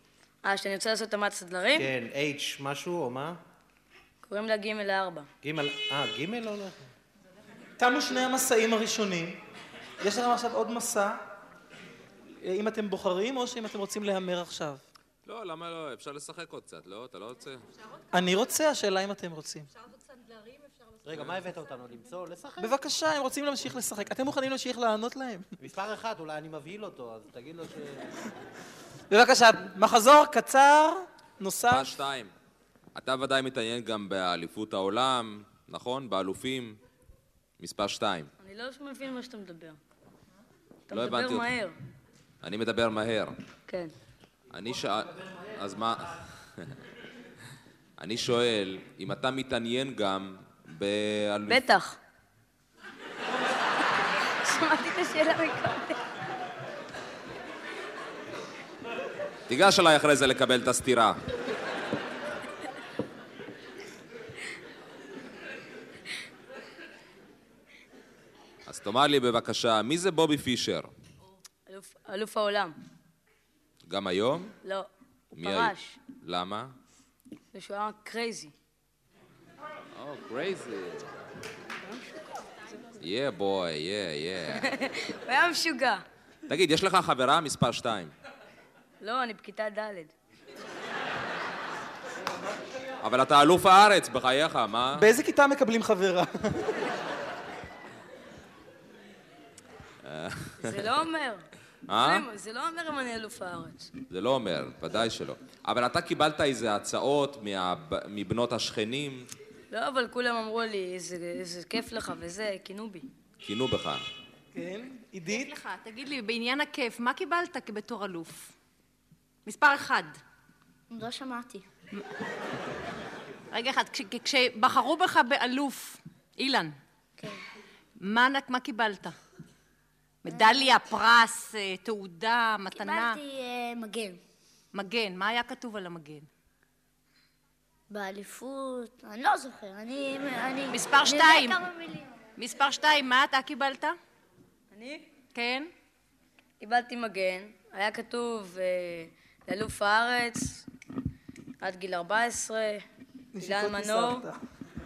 אה, שאני רוצה לעשות את המת סדלרים? כן, H משהו או מה? קוראים לה ג' לארבע. ג' אה, ג' או לא? תמו שני המסעים הראשונים. יש לכם עכשיו עוד מסע, אה, אם אתם בוחרים או שאם אתם רוצים להמר עכשיו. לא, למה לא? אפשר לשחק עוד קצת, לא? אתה לא רוצה? אני רוצה, השאלה אם אתם רוצים. רגע, מה הבאת אותנו? למצוא? לשחק? בבקשה, הם רוצים להמשיך לשחק. אתם מוכנים להמשיך לענות להם? מספר אחד, אולי אני מבהיל אותו, אז תגיד לו ש... בבקשה, מחזור קצר, נוסף. מספר שתיים. אתה ודאי מתעניין גם באליפות העולם, נכון? באלופים. מספר שתיים. אני לא מבין מה שאתה מדבר. אתה לא הבנתי מדבר אותך. מהר. אני מדבר מהר. כן. אני שאל... אז מה... אני שואל, אם אתה מתעניין גם באלופ... בטח. שמעתי את השאלה מקודם. תיגש אליי אחרי זה לקבל את הסטירה. אז תאמר לי בבקשה, מי זה בובי פישר? אלוף- אלוף העולם. גם היום? לא. הוא מי היה? פרש. למה? זה שהוא היה קרייזי. Oh, crazy. Yeah, boy, yeah, yeah. הוא היה משוגע. תגיד, יש לך חברה מספר שתיים, לא, אני בכיתה ד'. אבל אתה אלוף הארץ, בחייך, מה? באיזה כיתה מקבלים חברה? זה לא אומר. אה? זה לא אומר אם אני אלוף הארץ. זה לא אומר, ודאי שלא. אבל אתה קיבלת איזה הצעות מה... מבנות השכנים, לא, אבל כולם אמרו לי, איזה איזה כיף לך וזה, כינו בי. כינו בך. כן, עידית? לך, תגיד לי, בעניין הכיף, מה קיבלת בתור אלוף? מספר אחד. לא שמעתי. רגע אחד, כש- כשבחרו בך באלוף, אילן. כן. מה נ- מה קיבלת? מדליה, פרס, אה, תעודה, מתנה? קיבלתי אה, מגן. מגן, מה היה כתוב על המגן? באליפות, אני לא זוכר, אני... אני מספר אני יודע שתיים. כמה מילים. מספר שתיים, מה אתה קיבלת? אני כן? קיבלתי מגן, היה כתוב אה, לאלוף הארץ, עד גיל 14, אילן נשיקות מנור, מסבתא.